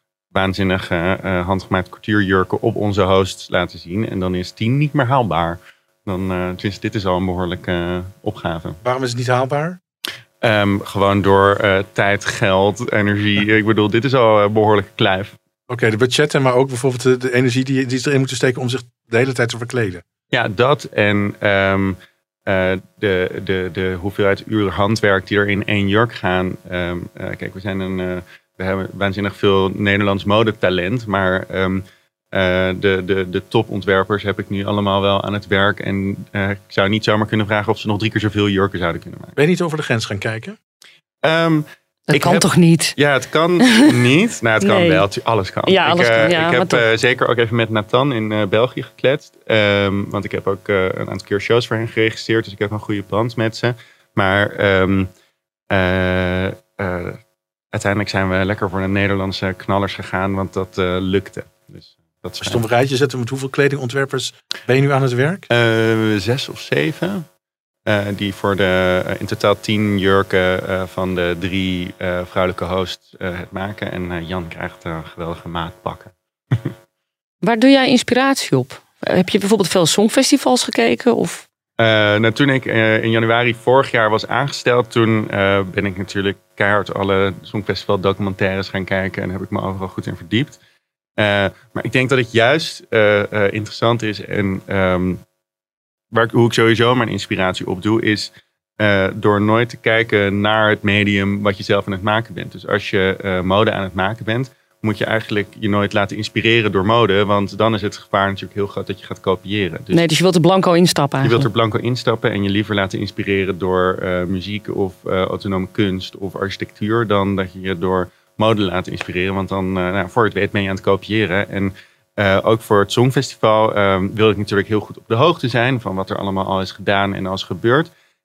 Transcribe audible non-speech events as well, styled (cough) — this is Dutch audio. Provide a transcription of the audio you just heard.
waanzinnige handgemaakte kwartierjurken op onze host laten zien. En dan is tien niet meer haalbaar. Dan, tenminste, dit is al een behoorlijke opgave. Waarom is het niet haalbaar? Um, gewoon door tijd, geld, energie. Ik bedoel, dit is al een behoorlijke kluif. Oké, de budgetten, maar ook bijvoorbeeld de, de energie die, die ze erin moeten steken om zich de hele tijd te verkleden. Ja, dat en um, uh, de, de, de hoeveelheid uren handwerk die er in één jurk gaan. Um, uh, kijk, we zijn een, uh, we hebben waanzinnig veel Nederlands modetalent, maar um, de, de, de topontwerpers heb ik nu allemaal wel aan het werk. En ik zou niet zomaar kunnen vragen of ze nog drie keer zoveel jurken zouden kunnen maken. Ben je niet over de grens gaan kijken? Dat kan toch niet? Ja, het kan (laughs) niet. Nou, het kan nee. wel. Alles kan. Ja, alles ik, kan. Ja, ik heb uh, zeker ook even met Nathan in uh, België gekletst. Um, want ik heb ook uh, een aantal keer shows voor hen geregistreerd. Dus ik heb een goede band met ze. Maar um, uiteindelijk zijn we lekker voor de Nederlandse knallers gegaan. Want dat lukte. Dus, dat Als je een rijtje zetten met hoeveel kledingontwerpers ben je nu aan het werk? zes of zeven. Uh, die voor de uh, in totaal tien jurken uh, van de drie vrouwelijke hosts het maken. En Jan krijgt geweldige maatpakken. (laughs) Waar doe jij inspiratie op? Heb je bijvoorbeeld veel songfestivals gekeken? Of? Nou, toen ik in januari vorig jaar was aangesteld, toen ben ik natuurlijk keihard alle songfestival documentaires gaan kijken. En heb ik me overal goed in verdiept. maar ik denk dat het juist interessant is en... Um, waar, hoe ik sowieso mijn inspiratie op doe, is uh, door nooit te kijken naar het medium wat je zelf aan het maken bent. Dus als je uh, mode aan het maken bent, moet je eigenlijk je nooit laten inspireren door mode. Want dan is het gevaar natuurlijk heel groot dat je gaat kopiëren. Dus nee, dus je wilt er blanco instappen eigenlijk. Je wilt er blanco instappen en je liever laten inspireren door uh, muziek of autonome kunst of architectuur. Dan dat je je door mode laat inspireren. Want dan, nou, voor het weet ben je aan het kopiëren. En ook voor het Songfestival um, wil ik natuurlijk heel goed op de hoogte zijn van wat er allemaal al is gedaan en al is gebeurd.